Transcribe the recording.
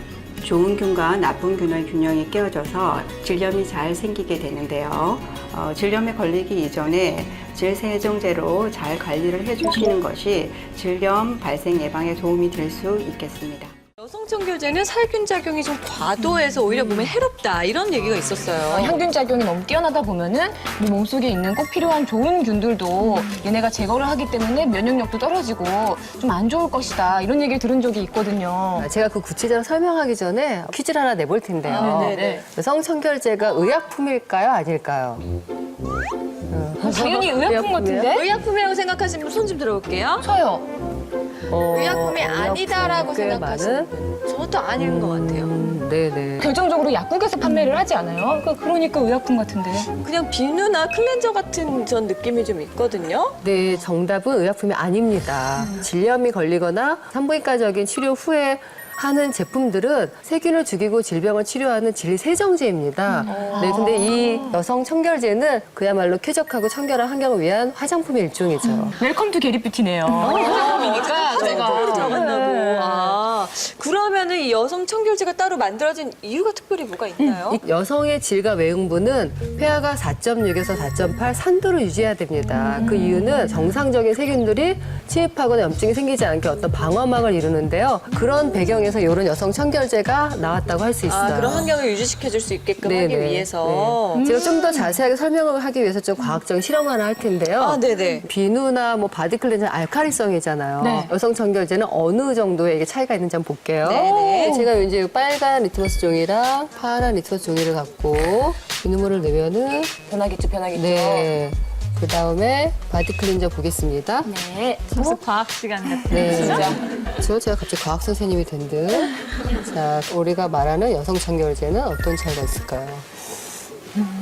좋은 균과 나쁜 균의 균형이 깨어져서 질염이 잘 생기게 되는데요. 어, 질염에 걸리기 이전에 질 세정제로 잘 관리를 해주시는 것이 질염 발생 예방에 도움이 될 수 있겠습니다. 여성 청결제는 살균 작용이 좀 과도해서 오히려 몸에 해롭다 이런 얘기가 어, 있었어요. 향균 작용이 너무 뛰어나다 보면은 네 몸속에 있는 꼭 필요한 좋은 균들도 얘네가 제거를 하기 때문에 면역력도 떨어지고 좀 안 좋을 것이다 이런 얘기를 들은 적이 있거든요. 제가 그 구체적으로 설명하기 전에 퀴즈를 하나 내볼 텐데요. 네네. 여성 청결제가 의약품일까요, 아닐까요? 당연히 의약품 같은데? 의약품이라고 생각하시는 분 손 좀 들어볼게요. 저요. 어, 의약품이 아니다라고 꽤 생각하시는? 분. 저도 아닌 것 같아요. 음, 네네. 결정적으로 약국에서 판매를 하지 않아요? 그- 그러니까 의약품 같은데. 그냥 비누나 클렌저 같은 전 느낌이 좀 있거든요. 네, 정답은 의약품이 아닙니다. 질염이 걸리거나 산부인과적인 치료 후에 하는 제품들은 세균을 죽이고 질병을 치료하는 질세정제입니다. 네, 근데 이 여성 청결제는 그야말로 쾌적하고 청결한 환경을 위한 화장품의 일종이죠. 웰컴 투 게리뷰티네요. 제가 들어간다고. 네. 아, 그러면은 이 여성 청결제가 따로 만들어진 이유가 특별히 뭐가 있나요? 이 여성의 질과 외응부는 pH가 4.6에서 4.8 산도를 유지해야 됩니다. 그 이유는 정상적인 세균들이 침입하거나 염증이 생기지 않게 어떤 방어막을 이루는데요. 그런 배경에서 이런 여성 청결제가 나왔다고 할 수 있어요. 아, 그런 환경을 유지시켜 줄 수 있게끔 하기 네네. 위해서. 네. 제가 좀 더 자세하게 설명을 하기 위해서 좀 과학적인 실험 하나 할 텐데요. 아, 네네. 비누나 뭐 바디 클렌저 알카리성이잖아요. 네. 여성 청결제는 어느 정도의 이게 차이가 있는지 한번 볼게요. 네네. 제가 이제 빨간 리트머스 종이랑 파란 리트머스 종이를 갖고 비누물을 내면은 변하겠죠, 변하겠죠. 네. 그 다음에 바디 클렌저 보겠습니다. 네. 벌써 과학 시간 같은 네. 저 제가 갑자기 과학 선생님이 된 듯. 자, 우리가 말하는 여성 청결제는 어떤 차이가 있을까요?